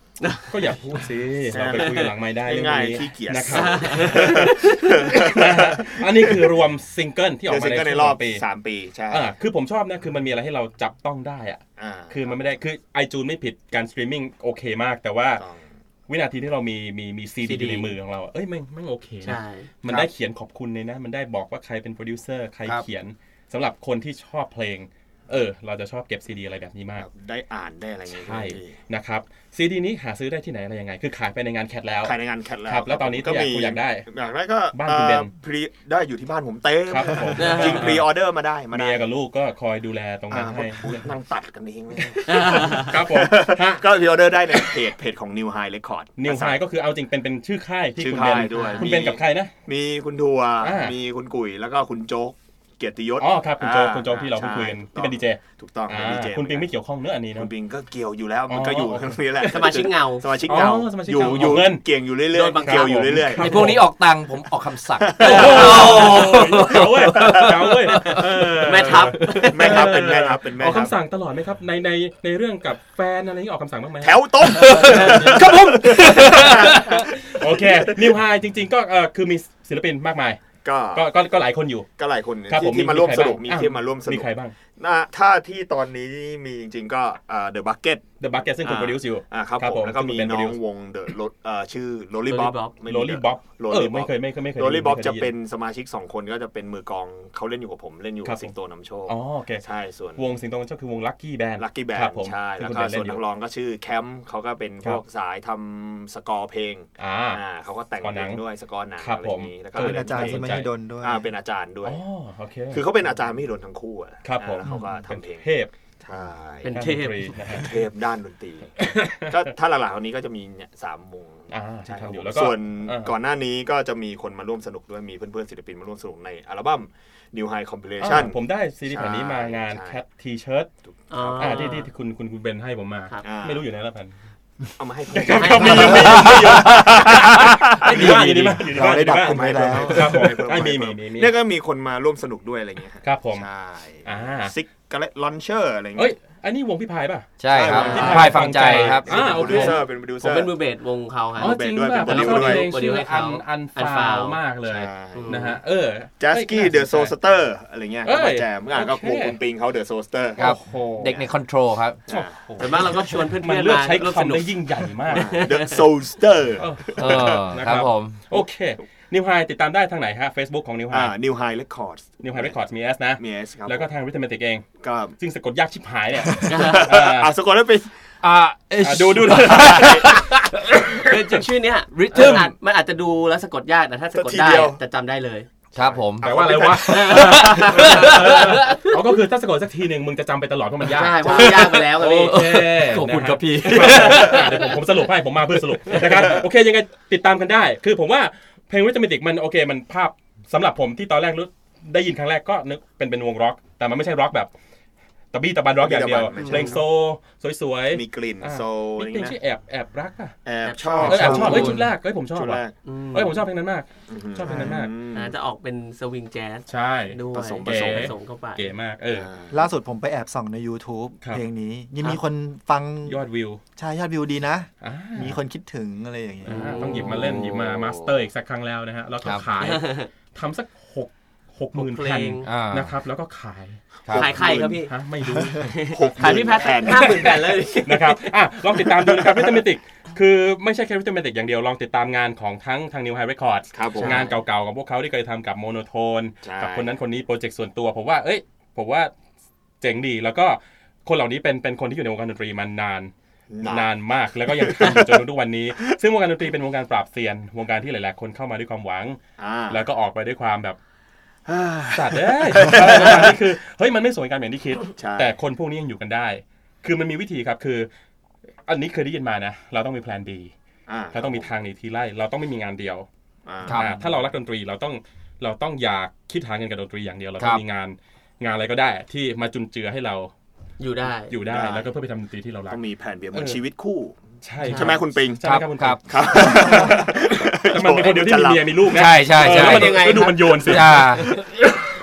ก็อย่าพูดสิเราไปคุยกันหลังไม่ได้เรื่อง ง่าย นี้ ๆขี้เกียจ นะครับ อันนี้คือรวมซิงเกิลที่ออ เดื กมาอนซิงเกิล ใน ใน ร ร อ อ บบ ปี สามปีใช่ อ่าคือผมชอบนะคือมันมีอะไรให้เราจับต้องได้อะ อ่า คือมันไม่ได้คือ iTunes ไม่ผิดการสตรีมมิ่งโอเคมาก แต่ว่า ต้อง วินาทีที่เรามีมีมีซีดี CD อยู่ในมือของเราอะเอ้ยแม่งแม่งโอเคนะ ใช่ มันได้เขียนขอบคุณเลยนะ มันได้บอกว่าใครเป็นโปรดิวเซอร์ใคร ครับ เขียนสำหรับคนที่ชอบเพลง เออ เราจะชอบเก็บซีดีอะไรแบบนี้มาก แบบได้อ่านได้อะไรอย่างเงี้ย ใช่นะครับซีดีนี้หาซื้อได้ที่ไหนอะไรยังไง คือขายไปในงานแคทแล้ว ขายในงานแคทแล้ว ครับแล้วตอนนี้ถ้าอยากกูอยากได้ อยากได้ก็ บ้านคุณเบน อ่อพรีได้อยู่ที่บ้านผมเต้ ครับผม จริงพรีออเดอร์มาได้มา เมี ได้ ยกับลูกก็คอยดูแลตรง อ่า นั้นให้ พูดนั่งตัดกันเองเลย ครับผม ฮะ ก็พรีออเดอร์ได้ในเพจเพจของ New High Record นิวไฮก็คือเอาจริงเป็นเป็นชื่อค่ายที่ ชื่อ คุณ ค่า เบ ย น ด้วย คุณ มี เบนกับใครนะ มีคุณทัวร์ อ่ามี มีคุณกุ๋ยแล้วก็คุณโจ๊กเกียรติยศ อ๋อครับคุณโจ า คุณโจที่เราคุยกันที่เป็นดีเจ ถูกต้อง อ่า เป็น DJ คุณปิงไม่เกี่ยวข้องเนอะอันนี้เน คุ อะ ณปิง ก็เกี่ยวอยู่แล้วมันก็ อ๋อ อ อยู่ ทั้งนี้แหละ สมาชิกเงา สมาชิกเงา อ๋อสมาชิก อยู่ เงา อยู่ เงิน เกี่ยงอยู่เรื่ โด อย นบังคับๆเกี่ยวอยู่เรื่อย ครับ ไอ้พวกนี้ออกตังค์ผมออกคำสั่ง เจ๋วเว้ยเจ๋วเว้ยเออ แม่ทัพ ๆแม่ครับเป็นแม่ครับเป็นแม่ ออก ครับ คำสั่งตลอดไหมครับในในในเรื่องกับแฟนอะไรนี้ออกคำสั่งบ้างไหม แถวต้ม โอเคนิวไฮจริง ๆ ก็เออคือมีศิลปินมากมาย ก็ ก็ก็ก็หลายคนอยู่ ก็หลายคนเนี่ย ครับผ ที่ ม ที่มาร่วมสนุกมี ใคบ้ง ที่มาร่วมสนุ มี ก ใครบ้าง น่าถ้าที่ตอนนี้มีจริงๆก็เดอะบักเก็ต The Bucket ซึ่งคุณ อ่า โปรดิวซ์อยู่ อ่าครับ ครับ ผ ผม มแล้วก็มี ซึ่งเป็น น้อ produce งวงเดอะรถชื่อโรลลี่บ๊อบ Bob โรลลี่บ๊อบเออ Lolly ไม่เค Bob ยไม่เคยไม่เคย โรลลี่บ๊อบ ไม่คย จะเป็น ได้ยิ สมาชิก 2 คนก็จะเป็นมือกลองเขาเล่นอยู่กับผมเล่นอยู่ ครั กั บบ ผม สิงโตนำโชค อ๋อโอเค ใช่ส่วน วงสิงโตนำโชคคือวง Lucky Band ลักกี้แบน ครับผม ใช่ ที่ แล้ว คุณ ก็ เบนเล่ ส่วน น อ นั ยู่ กร้องก็ชื่อแคมป์เขาก็เป็น ค พ รับ วกสายทำสกอร์เพลง อ่า อ่าเขาก็แต่สงกอร์หเพนั ล ง งด้วยสกอร์หนัง ครับ อะไรอย่าง ผม นี้แล้วก็ เออ เป็นอาจารย์ เพล ส ง มัยดนด้วย อ่าเป็นอาจารย์ด้วย อ๋อโอเค คือเขาเป็นอาจารย์ไม่โดนทั้งคู่อะ ครับผม แล้วเขาก็ทำเพลง เทพ ใช่ เป็นเทพ ดรีนะฮะ เทพด้านดนตรี ก็ถ้าหลักๆคนนี้ก็จะมีเนี่ยสามวง อ่าที่ทำอยู่แล้วก็ ส่วน อ่า ก่อนหน้านี้ก็จะมีคนมาร่วมสนุกด้วยมีเพื่อนๆศิลปินมาร่วมสนุกในอัลบั้ม New High Compilation อ่าผมได้ซีดีแผ่นนี้มางาน ใช่ แคททีเชิร์ต อ๋ออ ที่ที่ที่คุณคุณคุณเบนให้ผมมา ครับ อ่า ไม่รู้อยู่ไหนแล้วแผ่น เอามาให้ผม ก็มีอยู่มีอยู่มีอยู่อยู่ที่บ้านอยู่ที่บ้านอยู่ที่บ้าน ผมให้แล้ว ครับผม ผม ไอ้ ให้ มี ผม มีมีมี เนี่ยก็มีคนมาร่วมสนุกด้วยอะไรอย่างเงี้ยฮะ ครับผม ใช่ อ่า ซิกกาเลตลอนเชอร์อะไรอย่าง เอ้ย เงี้ย อันนี้วงพี่พายป่ะ ใช่ครับ ใช่ พายฟังใจครับ อ่า เป็น โอ โปร เค ดิวเซอร์เป็นโปรดิว ผ เซ ม อร์ เป็นมือเบสวงเขาครับ อ๋อจริงแบบ เป็น แล้ว โป ก็ รดิวด้วย เพลงชื่อ โปรดิวให้ อั เขา นอัน อัน ฟา ฟาว ว มากเลย ใช่ นะฮะเออ จัสกี้เดอะโซสเตอร์อะไรเงี้ยก็มาแจมอ่ะก็วงคุณปิงเขาเดอะโซสเตอร์ ครับ โอ้โห เด็กในคอนโทรลครับ โอ้โห ส่วนมากเราก็ชวนเพื่ มัน อน เลื ๆ อก มา ใช้ ร่วมสนุ คำ ก ได้ยิ่งใหญ่มาก เดอะโซสเตอร์ เออ นะค ค รั รับ บผม โอเคนิวไฮติดตามได้ทางไหนฮะ Facebook ของนิวไฮ อ่า New High Records นิวไฮเรคคอร์ดมีเอสนะ มีเอสครับ แล้วก็ทางริทเมติกเอง ก็ ซึ่งสะกดยากชิบหายเนี่ยเออ อ่ะสะกดแล้วเป็น อ่า อ่ะดูดูดู คือจริงชื่อเนี้ย Rhythm มันอาจมันอาจจะดูแล้วสะกดยากแต่ถ้าสะกด แต่ที ได้ เดียว จะจำได้เลย ครับผม แต่ว่าอะไรวะเขาก็คือถ้าสะกดสักทีหนึ่งมึงจะจำไปตลอดเพราะมันยาก ใช่เพราะมันยากไปแล้วครับ โอ พี่ เค ขอบคุณครับพี่ อ่ะเดี๋ยวผมผมสรุปให้ผมมาเพื่อสรุปนะครับโอเคยังไงติดตามกันได้ คือผมว่าเพลงริทเมติกมันโอเคมันภาพสำหรับผมที่ตอนแรกรู้ได้ยินครั้งแรกก็นึกเป็นเป็นวงร็อก แต่มันไม่ใช่ร็อกแบบตะบี้ตะบันร็อกอย่างเดียว ตะบี้ตะบันไม่ใช่ เพลงโซลสวยๆ มีกลิ่น อ่ะ โซอะ มี ไร เพลง เงี้ย ชื่อ นะ แอบแอบรักอ่ะ แอบชอบ เออแอบชอบ ชอบ เอ้ยชุดแรกเอ้ยผมชอบ ชุด ว่ะ แรก เอ้ยผมชอบเพลงนั้นมาก ชอบเพลงนั้นมาก อาจจะออกเป็นสวิงแจ๊ส ใช่ ด้วย ผสม ผสม ผสมเข้าไป เก๋มากเออ ล่าสุดผมไปแอบส่องใน YouTube ครับ เพลงนี้ยังมีคนฟัง ยอดวิว ใชายยอดวิวดีนะ อ่า มีคนคิดถึงอะไรอย่างเงี้ย อ่าต้องหยิบมาเล่นหยิบมามาสเตอร์อีกสักครั้งแล้วนะฮะ แล้วก็ ครับ ขายทำสักหกหกหมื่น หกเพล แผ่น ง อ่า นะครับ แล้วก็ขาย ครับ ขายใครครับพี่ ฮะไม่รู้ ขายพี่แพท แผ่น ห้าหมื่นแผ่นเลย นะครับอ่ะลองติดตามดูนะครับวิตามินติกคือไม่ใช่แค่วิตามินติกอย่างเดียว ลองติดตามงานของทั้งทาง New High Records ครับผม งานเก่าๆของพวกเขาที่เคยทำกับโมโนโทน ใช่ กับคนนั้นคนนี้โปรเจกต์ส่วนตัว ผมว่าเอ้ยผมว่าเจ๋งดีแล้วก็คนเหล่านี้เป็นเป็นคนที่อยู่ในวงการดนตรีมานาน นานมากแล้วก็ยังทำอยู่จนถึงทุกวันนี้ ซึ่งวงการดนตรีเป็นวงการปราบเซียน วงการที่หลาย ๆ คนเข้ามาด้วยความหวัง อ่า แล้วก็ออกไปด้วยความแบบสัตว์เอ้ยประมาณนี้คือเฮ้ยมันไม่สวยงามอย่างที่คิด ใช่ แต่คนพวกนี้ยังอยู่กันได้ คือมันมีวิธีครับคือ อันนี้เคยได้ยินมานะ เราต้องมีแพลน B อ่า เราต้องมีทางหนีทีไล่ เราต้องไม่มีงานเดียว อ่า ครับ อ่าถ้าเรารักดนตรีเราต้อง เราต้องอยากคิดหาเงินกับดนตรีอย่างเดียวเราต้ ค อ รั ง บ มีงานงานอะไรก็ได้ ที่มาจุนเจือให้เรา อยู่ได้ อยู่ได้ ได้ แล้วก็เพื่อไปทำดนตรีที่เรารัก ต้องมีแผนเบียร์เหมือ เอนอ ชีวิตคู่ ใช่ ใช่ไหมคุณปิง ใช่ครับคุณ ครับ ครับ แต่มันเป็นคนเดียวที่มีเมียมีลูกนะ ใช่ใช่ใช่ เออแล้วมัน ยังไง ก็ดู ครับ มันโยนสิ อ่า